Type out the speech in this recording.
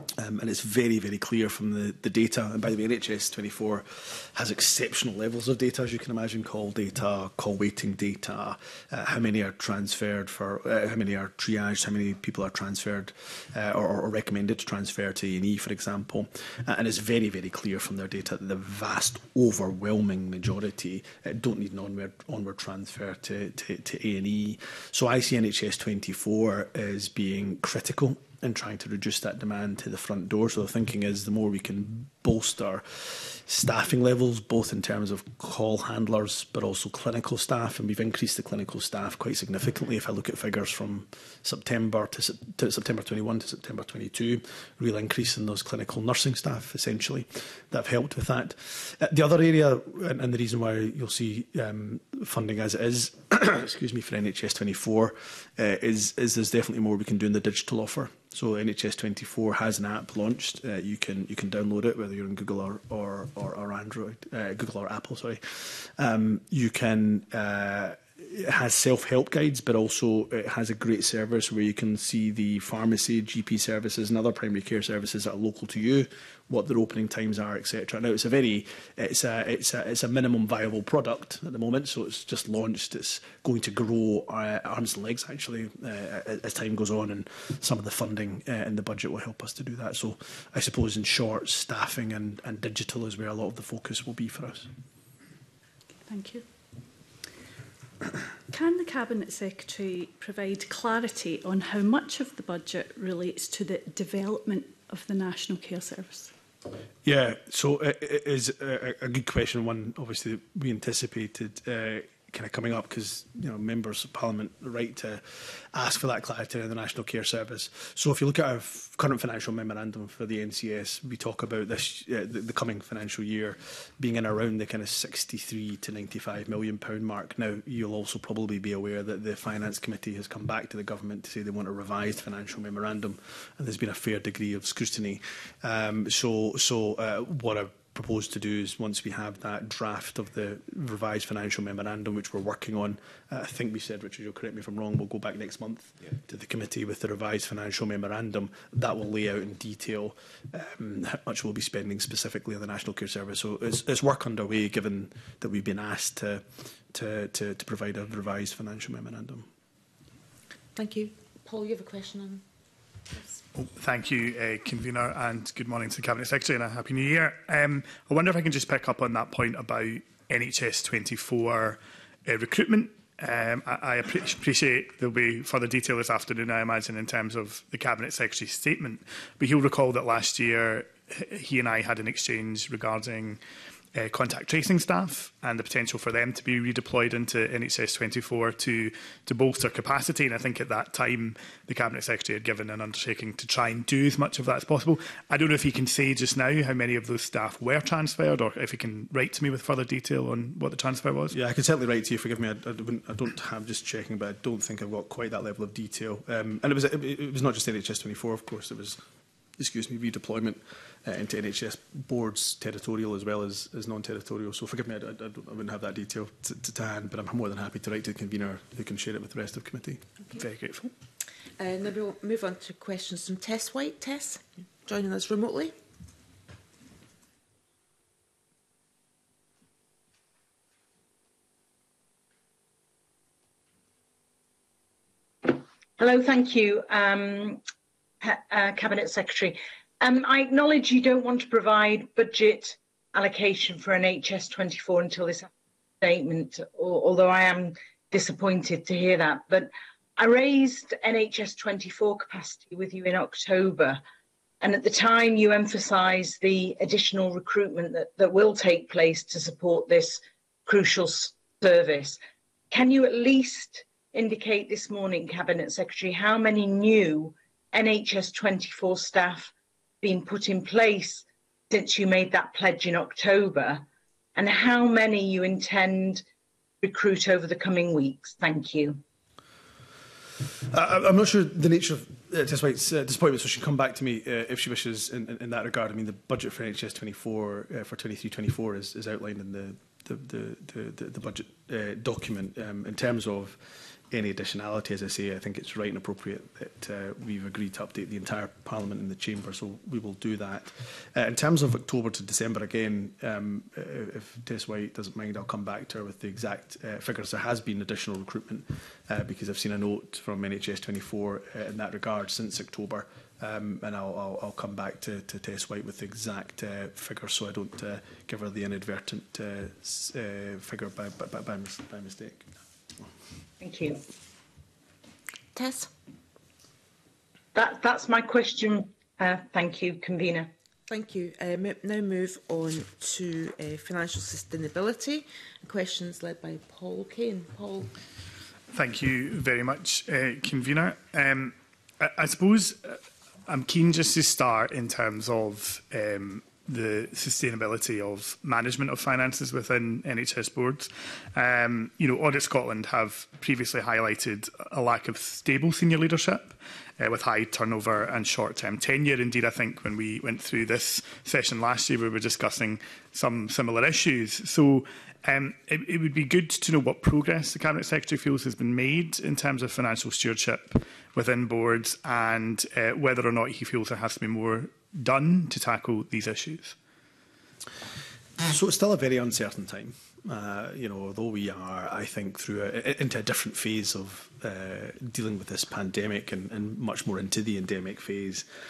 Um, and it's very, very clear from the, the data. And by the way, NHS 24 has exceptional levels of data, as you can imagine, call data, call waiting data, uh, how many are transferred for, uh, how many are triaged, how many people are transferred uh, or, or, recommended to transfer to E, for example. Uh, and it's very, very clear from their data that the vast, overwhelming majority uh, don't need an onward, onward transfer to, to, to A&E. So I see NHS 24 as being critical and trying to reduce that demand to the front door. So the thinking is the more we can bolster staffing levels, both in terms of call handlers but also clinical staff. And we've increased the clinical staff quite significantly. If I look at figures from September to, to September 21 to September 22, real increase in those clinical nursing staff essentially that have helped with that. Uh, the other area, and, and, the reason why you'll see um, funding as it is, excuse me, for NHS 24, uh, is, is there's definitely more we can do in the digital offer. So NHS 24 has an app launched. Uh, you can you can download it with whether you're in Google or or or, or Android, uh, Google or Apple, sorry, um, you can. Uh, it has self-help guides, but also it has a great service where you can see the pharmacy, GP services, and other primary care services that are local to you, what their opening times are, etc. Now it's a very, it's a, it's a, it's a minimum viable product at the moment, so it's just launched. It's going to grow uh, arms and legs actually uh, as time goes on, and some of the funding uh, in the budget will help us to do that. So I suppose in short, staffing and and digital is where a lot of the focus will be for us. Thank you. Can the Cabinet Secretary provide clarity on how much of the budget relates to the development of the National Care Service? Yeah, so it, it is a, a good question, one obviously we anticipated. Uh, kind of coming up because you know members of parliament the right to ask for that clarity in the National Care Service. So if you look at our current financial memorandum for the NCS, we talk about this uh, the, the, coming financial year being in around the kind of 63 to 95 million pound mark. Now you'll also probably be aware that the Finance Committee has come back to the government to say they want a revised financial memorandum, and there's been a fair degree of scrutiny. Um, so so uh, what a propose to do is once we have that draft of the revised financial memorandum, which we're working on, uh, I think we said, Richard, you'll correct me if I'm wrong, we'll go back next month yeah. to the committee with the revised financial memorandum. That will lay out in detail um, how much we'll be spending specifically on the National Care Service. So it's, it's work underway, given that we've been asked to, to, to, to provide a revised financial memorandum. Thank you. Paul, you have a question on Well, thank you, uh, Convener, and good morning to the Cabinet Secretary and a Happy New Year. Um, I wonder if I can just pick up on that point about NHS 24 uh, recruitment. Um, I, I appreciate there'll be further detail this afternoon, I imagine, in terms of the Cabinet Secretary's statement. But he'll recall that last year he and I had an exchange regarding uh, contact tracing staff and the potential for them to be redeployed into NHS 24 to, to bolster capacity. And I think at that time, the Cabinet Secretary had given an undertaking to try and do as much of that as possible. I don't know if he can say just now how many of those staff were transferred or if he can write to me with further detail on what the transfer was. Yeah, I can certainly write to you. Forgive me, I, I, I don't have just checking, but I don't think I've got quite that level of detail. Um, and it was, it, it was not just NHS 24, of course, it was excuse me, redeployment uh, into NHS boards, territorial as well as, as non-territorial. So forgive me, I, I, I, wouldn't have that detail to, to, to, hand, but I'm more than happy to write to the convener who can share it with the rest of the committee. Okay. Very grateful. Uh, and now we'll move on to questions from Tess White. Tess, joining us remotely. Hello, thank you. Um, uh, Cabinet Secretary. Um, I acknowledge you don't want to provide budget allocation for NHS 24 until this statement, although I am disappointed to hear that. But I raised NHS 24 capacity with you in October, and at the time you emphasised the additional recruitment that, that will take place to support this crucial service. Can you at least indicate this morning, Cabinet Secretary, how many new NHS 24 staff been put in place since you made that pledge in October, and how many you intend recruit over the coming weeks? Thank you. Uh, I'm not sure the nature of uh, Tess uh, disappointment, so she can come back to me uh, if she wishes in, in, in, that regard. I mean, the budget for NHS 24 uh, for 23-24 is, is outlined in the the the, the, the budget uh, document um, in terms of any additionality, as I say, I think it's right and appropriate that uh, we've agreed to update the entire Parliament in the Chamber, so we will do that. Uh, in terms of October to December, again, um, uh, if Tess White doesn't mind, I'll come back to her with the exact uh, figures. There has been additional recruitment uh, because I've seen a note from NHS24 uh, in that regard since October, um, and I'll, I'll, I'll, come back to, to Tess White with the exact figures so I don't give her the inadvertent figure by, by, by, by mistake. Thank you. Tess? That, that's my question. Uh, thank you, Convener. Thank you. Um, now move on to uh, financial sustainability. Questions led by Paul Kane. Paul. Thank you very much, uh, Convener. Um, I, I suppose uh, I'm keen just to start in terms of um, the sustainability of management of finances within NHS boards. Um, you know, Audit Scotland have previously highlighted a lack of stable senior leadership uh, with high turnover and short-term tenure. Indeed, I think when we went through this session last year, we were discussing some similar issues. So um, it, it would be good to know what progress the Cabinet Secretary feels has been made in terms of financial stewardship within boards and uh, whether or not he feels there has to be more done to tackle these issues? Uh, so it's still a very uncertain time. Uh, you know, although we are, I think, through a, into a different phase of uh, dealing with this pandemic and, and much more into the endemic phase,